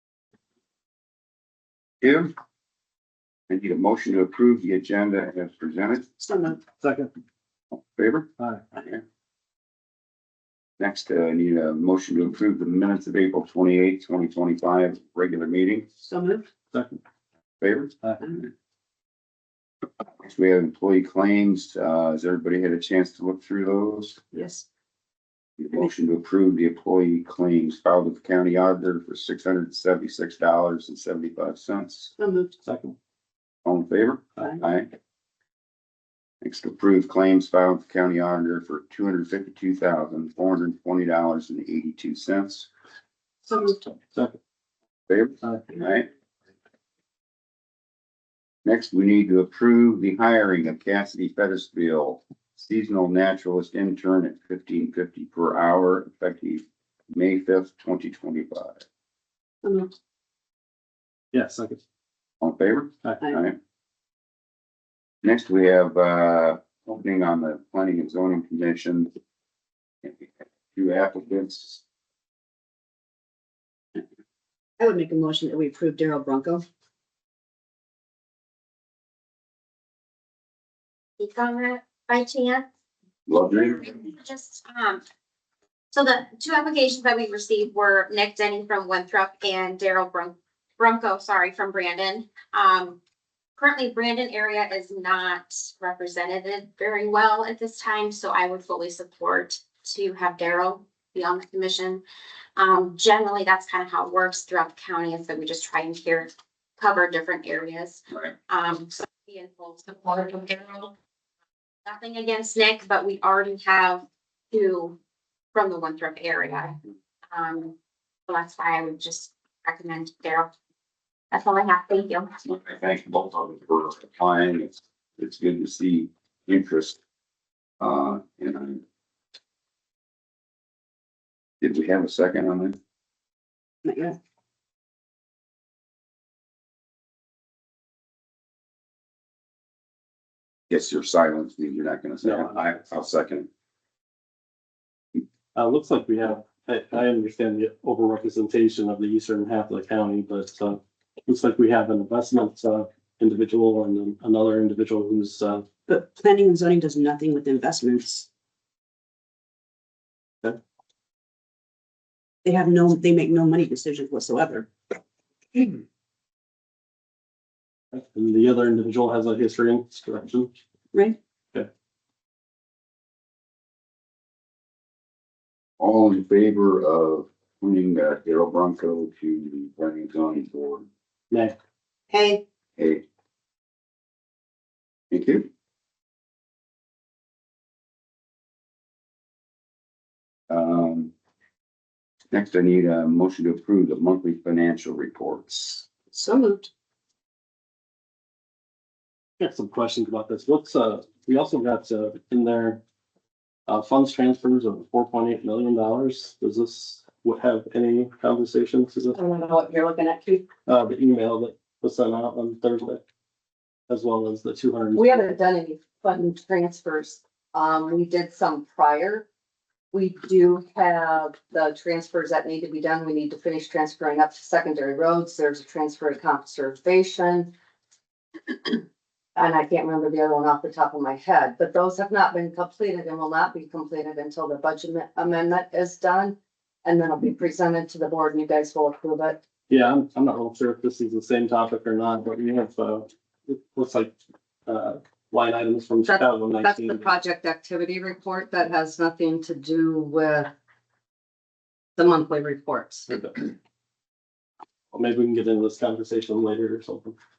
Give. I need a motion to approve the agenda as presented. Second. Favor? Aye. Next, uh, I need a motion to approve the minutes of April twenty-eighth, twenty twenty-five, regular meeting. So moved. Second. Favor? Aye. Next, we have employee claims. Uh, has everybody had a chance to look through those? Yes. Need a Motion to approve the employee claims filed with the county auditor for six hundred and seventy-six dollars and seventy-five cents. So moved. Second. All in favor? Aye. Aye. Next, approve claims filed with the county auditor for two hundred fifty-two thousand, four hundred twenty dollars and eighty-two cents. So moved. Second. Favor? Aye. Alright. Next, we need to approve the hiring of Cassidy Fettisville, seasonal naturalist intern at fifteen fifty per hour, effective May fifth, twenty twenty-five. So moved. Yeah, second. All in favor? Aye. Aye. Alright. Next, we have, uh, opening on the planning and zoning commission. Two applicants. I would make a motion that we approve Daryl Bronco. speak on that by chance? Lovely. Just, um, so the two applications that we received were Nick Denny from Winthrop and Daryl Brun- Brunco, sorry, from Brandon. Um, currently Brandon area is not represented very well at this time, so I would fully support to have Daryl be on the commission. Um, generally, that's kind of how it works throughout the county is that we just try and here cover different areas. Right. Um, so be in full support of Daryl. Nothing against Nick, but we already have two from the Winthrop area. Um, so that's why I would just recommend Daryl. That's all I have. Thank you. I thank both of them for applying. It's, it's good to see interest. Uh, and I. Did we have a second on that? Not yet. Yes, your silence means you're not gonna say. No, I'm not. I, I'll second. Uh, looks like we have, I, I understand the overrepresentation of the eastern half of the county, but, uh, looks like we have an investment, uh, individual and then another individual who's, uh, But planning and zoning does nothing with investments. Okay. They have no, they make no money decisions whatsoever. and the other individual has a history in this direction. Right? All in favor of appointing uh, Daryl Bronco to the planning and zoning board? Nay, Hey, Hey. Thank you. Um. Next, I need a motion to approve the monthly financial reports. so moved. I have some questions about this. What's, uh, we also got, uh, in there, uh, funds transfers of four point eight million dollars. Does this, would have any conversation to this? don't know what you're looking at, Keith. uh, the email that was sent out on Thursday. As well as the two hundred. We haven't done any fund transfers. Um, we did some prior. We do have the transfers that need to be done. We need to finish transferring up to secondary roads. There's a transfer to conservation. And I can't remember the other one off the top of my head, but those have not been completed and will not be completed until the budget amendment is done. And then it'll be presented to the board and you guys will approve it. Yeah, I'm, I'm not real sure if this is the same topic or not, but we have, uh, it looks like, uh, line items from two That's- thousand That's the nineteen. project activity report that has nothing to do with the monthly reports. Maybe we can get into this conversation later or something.